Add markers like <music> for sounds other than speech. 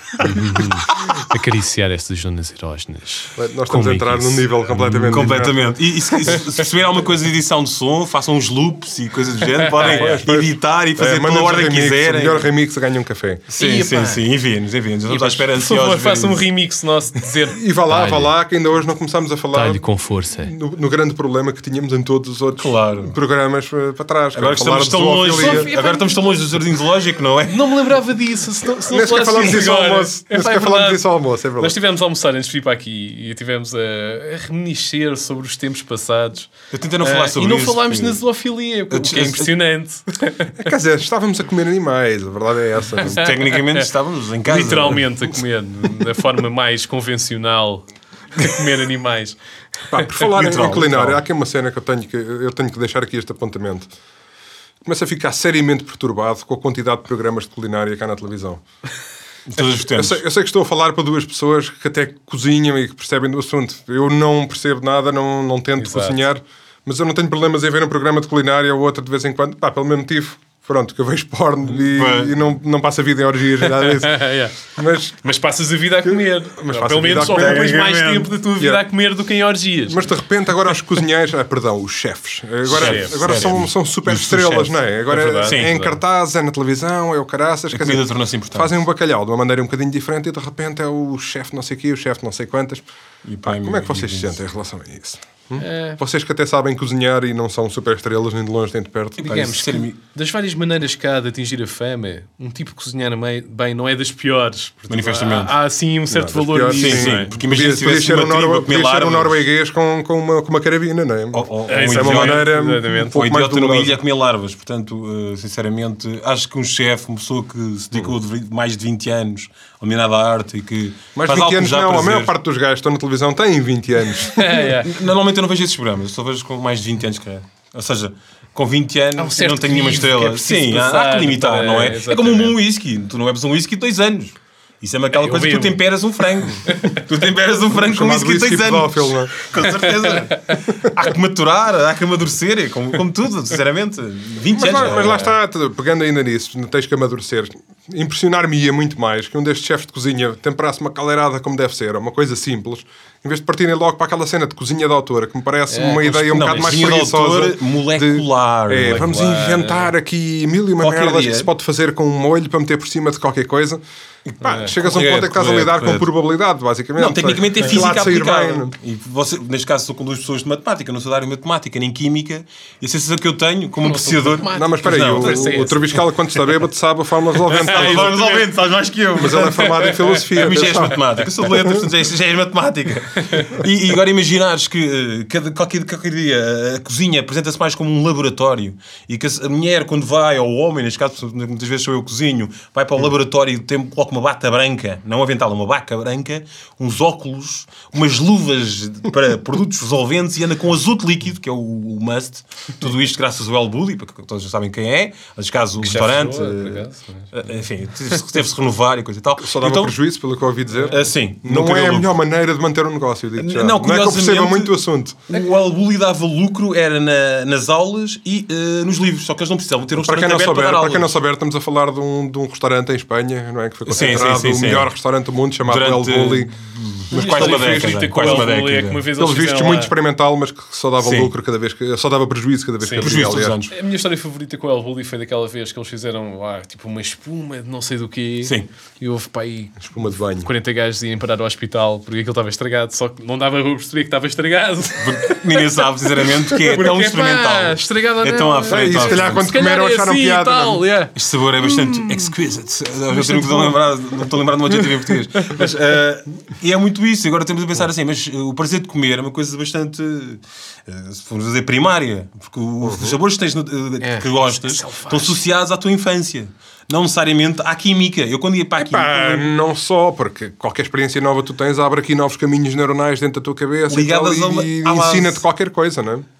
Uhum. Acariciar estas zonas erógenas. Nós estamos Como é a que entrar num isso- nível completamente Hum, Completamente. E, e se, se perceber alguma coisa de edição de som, façam uns loops e coisas do género, podem editar e fazer É, pela mandem-nos ordem que remix, O quiserem. melhor remix ganha um café. Sim, Ih, sim, epá. sim, enviem-nos, enviem-nos. Estamos à espera Por favor, ansiosos. faça um ver-nos. remix nosso de dizer E vá lá, Dá-lhe. vá lá, que ainda hoje não começámos a falar dá-lhe com força. no, no grande problema que tínhamos em todos os outros Claro. programas eh, para trás. Agora que estamos tão longe, zoofilia. agora estamos tão longe do jardim zoológico, não é? Não me lembrava disso. Se não, se não Nem sequer falasses falámos disso ao agora. almoço. É Nem pá, é sequer falámos verdade. disso ao almoço, é Nós verdade. estivemos a almoçar antes de vir para aqui e estivemos a, a reminiscer sobre os tempos passados. Eu tentei não Ah, falar sobre e não isso, falámos porque- na zoofilia, o que é Eu- <laughs> impressionante. Quer dizer, estávamos a comer animais, a verdade é <laughs> essa. não é? Tecnicamente estávamos em casa. Literalmente a comer, da forma mais convencional de comer animais. <laughs> Pá, por falar em- Literal, em culinária, literal. há aqui uma cena que eu tenho que, eu tenho que deixar aqui este apontamento. Começo a ficar seriamente perturbado com a quantidade de programas de culinária que há na televisão. De Todas as Eu vertentes. sei, eu sei que estou a falar para duas pessoas que até cozinham e que percebem do assunto. Eu não percebo nada, não, não tento Exato. cozinhar, mas eu não tenho problemas em ver um programa de culinária ou outro de vez em quando, pá, pelo mesmo motivo. Pronto, que eu vejo <laughs> porno Bem. e, e não, não passo a vida em orgias, nada <laughs> disso. Ah, Yeah. Mas, Mas passas a vida a comer. Mas Ou passo Pelo a vida menos a comer. ocupas mais Tecnicamente. tempo da tua vida Yeah. a comer do que em orgias. mas de repente agora os cozinheiros, ah, perdão, os chefes, agora, Chefes, agora sério. são, são super Os estrelas, chefes. não é? Agora É é, verdade. Sim, em verdade. cartaz, é na televisão, é o caraças. quer comida dizer, tornou-se importante. Fazem um bacalhau de uma maneira um bocadinho diferente e de repente é o chefe não sei o quê, o chefe não sei quantas. E Pá, pá, como é que e- vocês se e- sentem em relação a isso? Hum? É. Vocês que até sabem cozinhar e não são super estrelas, nem de longe nem de perto. Diga- Digamos isso que, seria- das várias maneiras que há de atingir a fama, um tipo cozinhar mei- bem não é das piores. Portanto, Manifestamente. Há, há sim um certo das valor piores, nisso. Sim, Sim, sim, não é? porque imagina Podia- se tivesse podia uma ser um tribo a norwe- comer podia ser um larvas. norueguês com, com, uma, com uma carabina, não é? Ou- ou- ou É, isso um é uma idiota. maneira exatamente. um Ou pouco mais idiota numa dolorosa. ilha a comer larvas. Portanto, eh, sinceramente, acho que um chefe, uma pessoa que se dedicou de vi- mais de 20 anos ao meninado à arte e que Mais faz 20 algo que anos já há não, a prazer. maior parte dos gajos que estão na televisão têm 20 <laughs> anos. <laughs> É, é. Normalmente eu não vejo esses programas, eu só vejo com mais de 20 anos, cara. Ou seja, com 20 Há um anos eu certo não tenho nenhuma crivo que é estrela. preciso Sim, há- há passar, que limitar, é, não é? É como um exatamente. whisky, tu não bebes um whisky de dois anos. Isso é aquela Eu coisa que tu bebo. temperas um frango. tu temperas um frango com Chamado whisky de dois whisky anos. pedófilo, não é? Com certeza. há que maturar, há que amadurecer, é como, como tudo, sinceramente. 20 Mas lá, anos. cara. mas lá está, te- pegando ainda nisso, tens que amadurecer. Impressionar-me-ia muito mais que um destes chefes de cozinha temperasse uma caldeirada como deve ser, ou uma coisa simples, em vez de partirem logo para aquela cena de cozinha da autora, que me parece uma ideia um É, não, bocado mais cozinha de preguiçosa. autor molecular, É, molecular. vamos inventar aqui mil e uma Qualquer merdas dia. é? que se pode fazer com um molho para meter por cima de qualquer coisa. E, É, pá, chegas a um correto, ponto em que estás a correto, lidar com correto. probabilidade, basicamente. Não, tecnicamente é Sei lá, física de sair aplicada. bem. é? E você, neste caso, sou com duas pessoas de matemática, não sou da área de matemática nem química, e a sensação que eu tenho como um apreciador. matemática. Não, mas espera aí, Não, o, não sei o, esse. Trubiscal, quando está bêbado, sabe a fórmula <laughs> resolvente. Ah, agora resolvendo, sabes mais que eu. Mas ele é formado em filosofia. A mim já és atenção. matemática. Eu sou de letras, portanto já és, já és matemática. E, e agora imaginares que eh, cada, qualquer, qualquer dia eh, a cozinha apresenta-se mais como um laboratório e que a mulher, quando vai, ou o homem, neste caso, muitas vezes sou eu que cozinho, vai para o laboratório e tem, coloca uma bata branca, não um avental, uma baca branca, uns óculos, umas luvas para produtos resolventes e anda com azoto líquido, que é o, o must. Tudo isto graças ao El Bulli, porque todos já sabem quem é, neste caso, o restaurante. fechou, por eh, acaso, eh, Enfim, teve-se teve-se renovar e coisa e tal. Só dava prejuízo, pelo que eu ouvi dizer. Ah, sim. não então- Nunca é deu a lucro. melhor maneira de manter um negócio, digo N- já. não, Não, é que eu perceba curiosamente- muito o assunto. É O Albuli dava lucro era na- nas aulas e eh, nos livros, só que eles não precisavam ter um Para restaurante quem, não aberto souber, para dar para aulas. quem não souber, estamos a falar de um, de um restaurante em Espanha, não é? Que foi Sim, considerado sim, sim, o sim. melhor restaurante do mundo, chamado Durante- El Bulli. mas quase uma década. Acredita que o Quase uma Elvio é que década. uma vez eles Pelos vistos, fizeram muito lá- experimental, mas que só dava Sim. lucro cada vez que. Só dava prejuízo cada vez Sim. que abria. Prejuízo todos os aliás. anos. A minha história favorita com o El Bulli foi daquela vez que eles fizeram lá, tipo uma espuma de não sei do quê. Sim. E houve para aí Espuma de banho. 40 gajos irem parar ao hospital porque aquilo estava estragado, só que não dava para perceber que estava estragado. <laughs> Porque <laughs> Ninguém sabe, sinceramente, porque é Porque, tão pá, experimental. estragado ou É não, tão à é- frente. E à se calhar frente. quando comeram acharam assim e piada. não é? tal, yeah. Este sabor é bastante exquisite. Eu não Hum. Bastante estou a lembrar, não estou a lembrar de um adjetivo em português. Mas, eh, e é muito isso. Agora temos a pensar assim, mas eh, o prazer de comer é uma coisa bastante, eh, se formos dizer, primária. Porque o- os sabores que, tens, no- eh, Uhum. É, que gostas selvagem. estão associados à tua infância. Não necessariamente à química. Eu quando ia para a química... Pá, eu não só, porque qualquer experiência nova tu tens abre aqui novos caminhos neuronais dentro da tua cabeça e, Ligadas tal, a uma- e, e à base. ensina-te qualquer coisa, não é?